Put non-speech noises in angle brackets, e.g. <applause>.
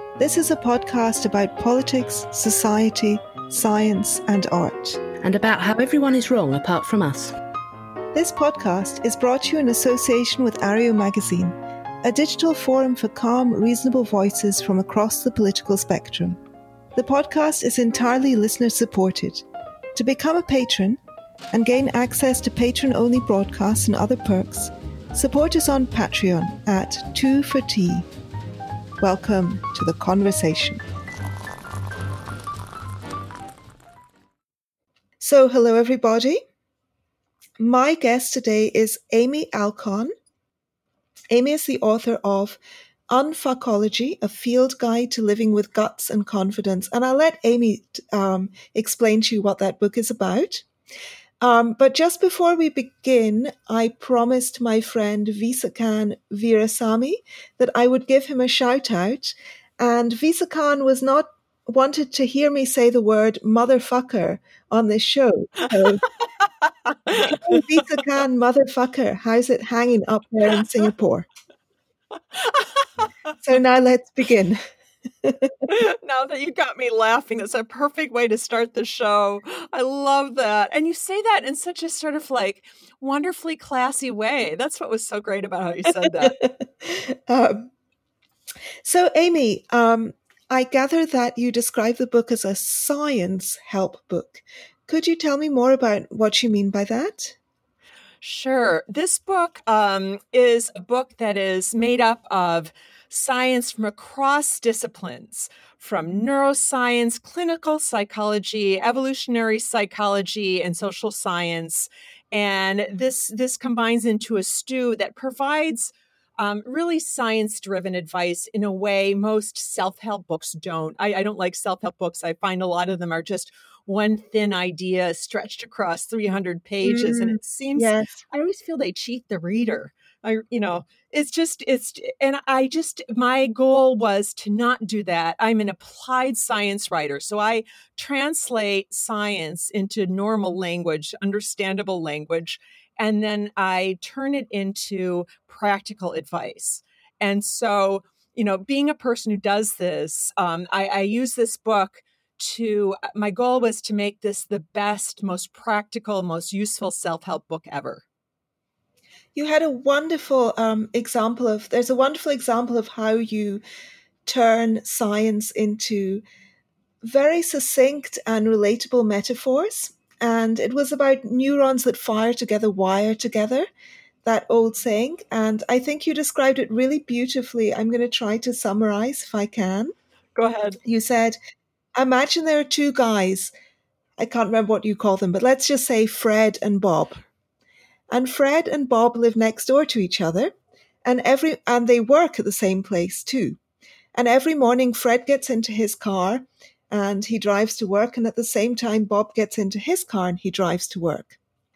This is a podcast about politics, society, science, and art. And about how everyone is wrong apart from us. This podcast is brought to you in association with Areo Magazine, a digital forum for calm, reasonable voices from across the political spectrum. The podcast is entirely listener supported. To become a patron and gain access to patron only broadcasts and other perks, support us on Patreon at 2 for Tea. Welcome to the conversation. So, hello everybody. My guest today is Amy Alkon. Amy is the author of Unfuckology, a field guide to living with guts and confidence. And I'll let Amy um, explain to you what that book is about. Um, but just before we begin, I promised my friend Visakan Veerasamy that I would give him a shout out. And Visakan was not wanted to hear me say the word motherfucker on this show. So, <laughs> Visa Khan, motherfucker, how's it hanging up there in Singapore? <laughs> so now let's begin. <laughs> now that you got me laughing, that's a perfect way to start the show. I love that. And you say that in such a sort of like wonderfully classy way. That's what was so great about how you said that. <laughs> um, so, Amy, um, I gather that you describe the book as a science help book. Could you tell me more about what you mean by that? Sure. This book um, is a book that is made up of science from across disciplines, from neuroscience, clinical psychology, evolutionary psychology, and social science. And this this combines into a stew that provides um, really science driven advice in a way most self help books don't. I, I don't like self help books. I find a lot of them are just one thin idea stretched across 300 pages. Mm, and it seems, yes. I always feel they cheat the reader. I, you know, it's just, it's, and I just, my goal was to not do that. I'm an applied science writer. So I translate science into normal language, understandable language and then I turn it into practical advice. And so, you know, being a person who does this, um, I, I use this book to, my goal was to make this the best, most practical, most useful self help book ever. You had a wonderful um, example of, there's a wonderful example of how you turn science into very succinct and relatable metaphors and it was about neurons that fire together, wire together, that old saying. And I think you described it really beautifully. I'm going to try to summarize if I can. Go ahead. You said, Imagine there are two guys. I can't remember what you call them, but let's just say Fred and Bob. And Fred and Bob live next door to each other, and every and they work at the same place too. And every morning Fred gets into his car and he drives to work. And at the same time, Bob gets into his car and he drives to work.